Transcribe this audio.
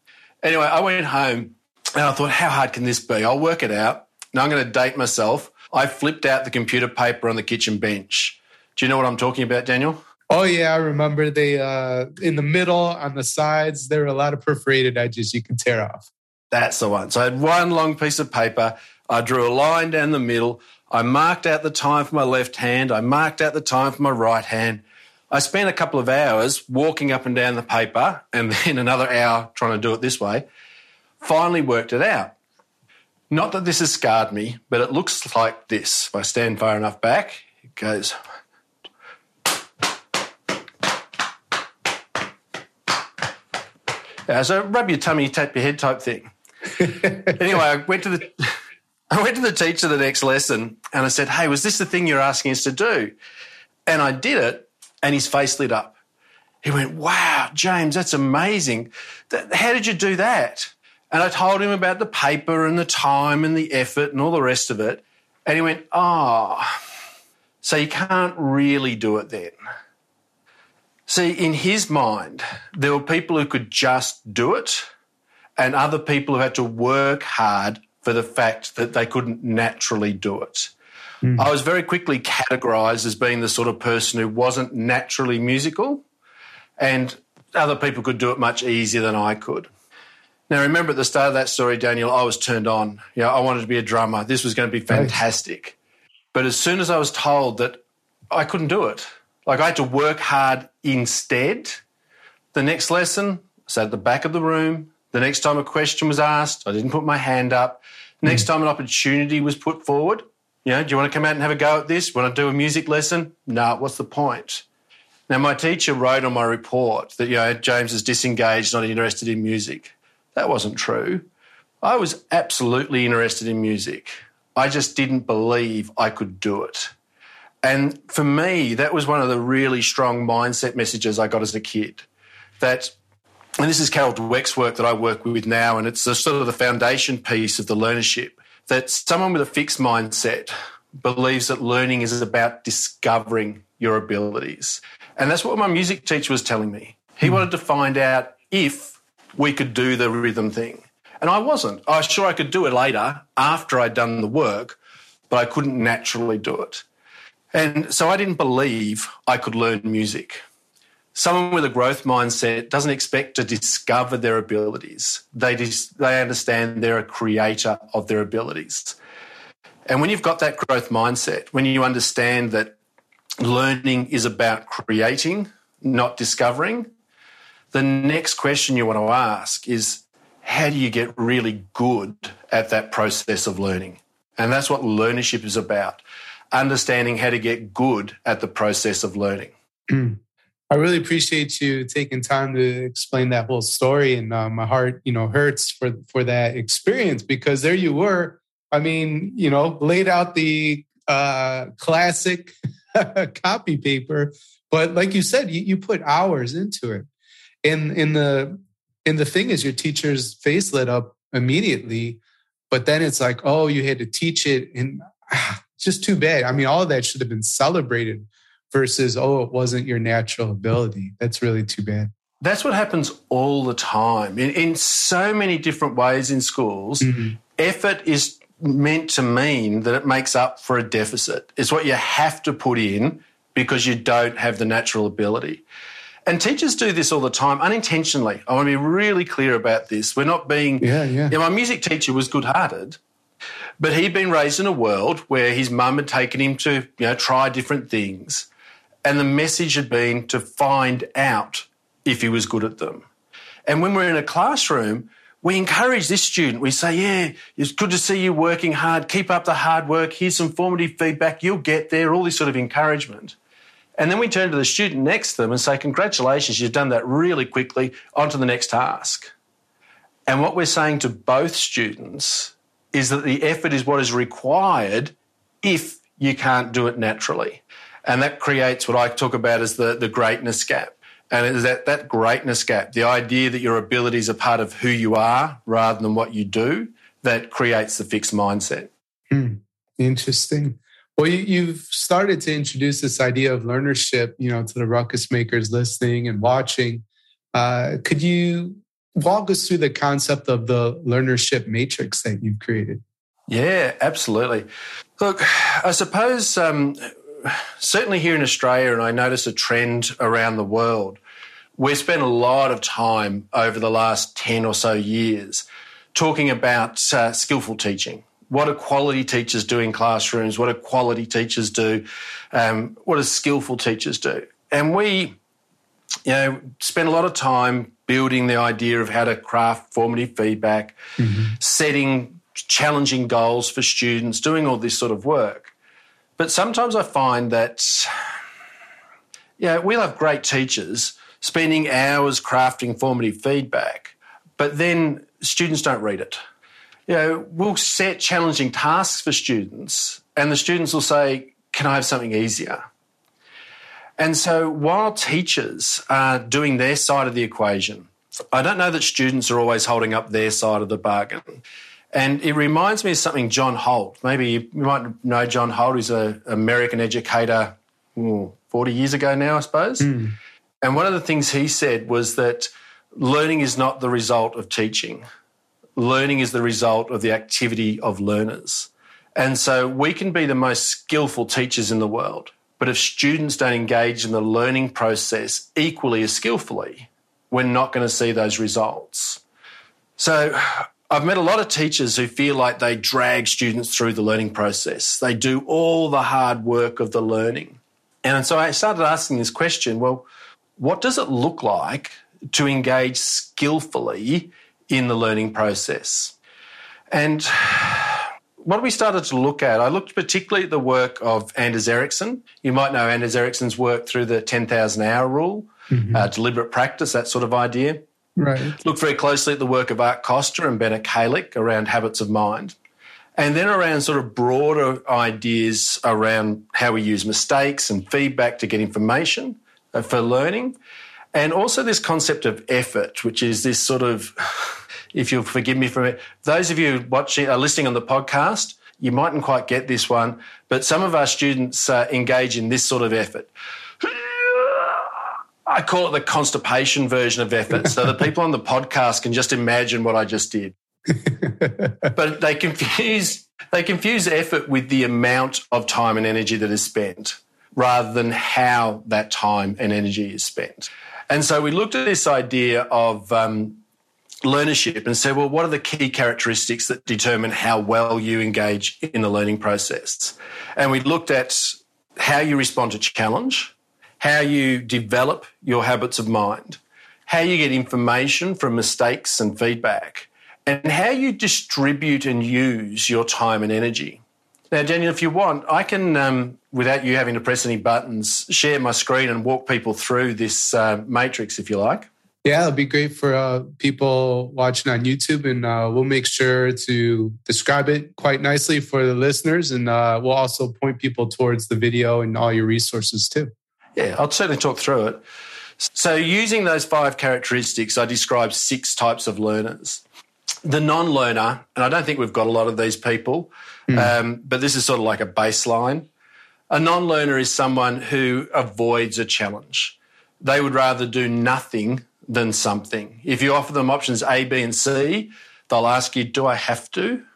Anyway, I went home and I thought, how hard can this be? I'll work it out. Now I'm going to date myself. I flipped out the computer paper on the kitchen bench. Do you know what I'm talking about, Daniel? Oh yeah, I remember they uh in the middle on the sides there were a lot of perforated edges you could tear off. That's the one. So I had one long piece of paper. I drew a line down the middle. I marked out the time for my left hand. I marked out the time for my right hand. I spent a couple of hours walking up and down the paper and then another hour trying to do it this way. Finally worked it out. Not that this has scarred me, but it looks like this. If I stand far enough back, it goes. Yeah, so rub your tummy, tap your head type thing. anyway, I went to the I went to the teacher the next lesson and I said, Hey, was this the thing you're asking us to do? And I did it, and his face lit up. He went, Wow, James, that's amazing. How did you do that? And I told him about the paper and the time and the effort and all the rest of it. And he went, Oh, so you can't really do it then. See, in his mind, there were people who could just do it and other people who had to work hard for the fact that they couldn't naturally do it. Mm. I was very quickly categorized as being the sort of person who wasn't naturally musical, and other people could do it much easier than I could. Now, remember at the start of that story, Daniel, I was turned on. You know, I wanted to be a drummer. This was going to be fantastic. Right. But as soon as I was told that I couldn't do it, like I had to work hard instead, the next lesson, I sat at the back of the room. The next time a question was asked, I didn't put my hand up. Next mm. time an opportunity was put forward, you know, do you want to come out and have a go at this? Want to do a music lesson? No, what's the point? Now, my teacher wrote on my report that, you know, James is disengaged, not interested in music. That wasn't true. I was absolutely interested in music. I just didn't believe I could do it. And for me, that was one of the really strong mindset messages I got as a kid. That, and this is Carol Dweck's work that I work with now, and it's the, sort of the foundation piece of the learnership. That someone with a fixed mindset believes that learning is about discovering your abilities. And that's what my music teacher was telling me. He hmm. wanted to find out if we could do the rhythm thing. And I wasn't. I was sure I could do it later after I'd done the work, but I couldn't naturally do it. And so I didn't believe I could learn music. Someone with a growth mindset doesn't expect to discover their abilities. They, dis- they understand they're a creator of their abilities. And when you've got that growth mindset, when you understand that learning is about creating, not discovering, the next question you want to ask is how do you get really good at that process of learning? And that's what learnership is about understanding how to get good at the process of learning. I really appreciate you taking time to explain that whole story, and uh, my heart, you know, hurts for for that experience because there you were. I mean, you know, laid out the uh, classic copy paper, but like you said, you, you put hours into it and in the and the thing is your teacher's face lit up immediately but then it's like oh you had to teach it and ah, just too bad i mean all of that should have been celebrated versus oh it wasn't your natural ability that's really too bad that's what happens all the time in, in so many different ways in schools mm-hmm. effort is meant to mean that it makes up for a deficit it's what you have to put in because you don't have the natural ability and teachers do this all the time unintentionally. I want to be really clear about this. We're not being. Yeah, yeah. yeah my music teacher was good hearted. But he'd been raised in a world where his mum had taken him to, you know, try different things. And the message had been to find out if he was good at them. And when we're in a classroom, we encourage this student. We say, Yeah, it's good to see you working hard. Keep up the hard work. Here's some formative feedback. You'll get there. All this sort of encouragement. And then we turn to the student next to them and say, Congratulations, you've done that really quickly. On to the next task. And what we're saying to both students is that the effort is what is required if you can't do it naturally. And that creates what I talk about as the, the greatness gap. And it is that, that greatness gap, the idea that your abilities are part of who you are rather than what you do, that creates the fixed mindset. Hmm. Interesting. Well, you, have started to introduce this idea of learnership, you know, to the ruckus makers listening and watching. Uh, could you walk us through the concept of the learnership matrix that you've created? Yeah, absolutely. Look, I suppose um, certainly here in Australia, and I notice a trend around the world, we've spent a lot of time over the last 10 or so years talking about uh, skillful teaching. What do quality teachers do in classrooms? What do quality teachers do? Um, what do skillful teachers do? And we, you know, spent a lot of time building the idea of how to craft formative feedback, mm-hmm. setting challenging goals for students, doing all this sort of work. But sometimes I find that, yeah, we'll have great teachers spending hours crafting formative feedback, but then students don't read it. You know, we'll set challenging tasks for students, and the students will say, Can I have something easier? And so while teachers are doing their side of the equation, I don't know that students are always holding up their side of the bargain. And it reminds me of something John Holt. Maybe you might know John Holt, who's an American educator ooh, 40 years ago now, I suppose. Mm. And one of the things he said was that learning is not the result of teaching, learning is the result of the activity of learners. And so we can be the most skillful teachers in the world, but if students don't engage in the learning process equally as skillfully, we're not going to see those results. So I've met a lot of teachers who feel like they drag students through the learning process. They do all the hard work of the learning. And so I started asking this question well, what does it look like to engage skillfully in the learning process? And what we started to look at, I looked particularly at the work of Anders Ericsson. You might know Anders Ericsson's work through the 10,000 hour rule, mm-hmm. uh, deliberate practice, that sort of idea. Right. Look very closely at the work of Art Costa and Bena Kallick around habits of mind. And then around sort of broader ideas around how we use mistakes and feedback to get information uh, for learning. And also this concept of effort, which is this sort of, if you'll forgive me for it, those of you watching, are listening on the podcast, you mightn't quite get this one, but some of our students uh, engage in this sort of effort. I call it the constipation version of effort. So the people on the podcast can just imagine what I just did. but they confuse they confuse effort with the amount of time and energy that is spent rather than how that time and energy is spent. And so we looked at this idea of um, learnership and said, well, what are the key characteristics that determine how well you engage in the learning process? And we looked at how you respond to challenge, how you develop your habits of mind, how you get information from mistakes and feedback, and how you distribute and use your time and energy. Now, Daniel, if you want, I can, um, without you having to press any buttons, share my screen and walk people through this uh, matrix if you like. Yeah, it'll be great for uh, people watching on YouTube, and uh, we'll make sure to describe it quite nicely for the listeners, and uh, we'll also point people towards the video and all your resources too. Yeah, I'll certainly talk through it. So, using those five characteristics, I describe six types of learners. The non learner, and I don't think we've got a lot of these people, mm. um, but this is sort of like a baseline. A non learner is someone who avoids a challenge. They would rather do nothing than something. If you offer them options A, B, and C, they'll ask you, Do I have to?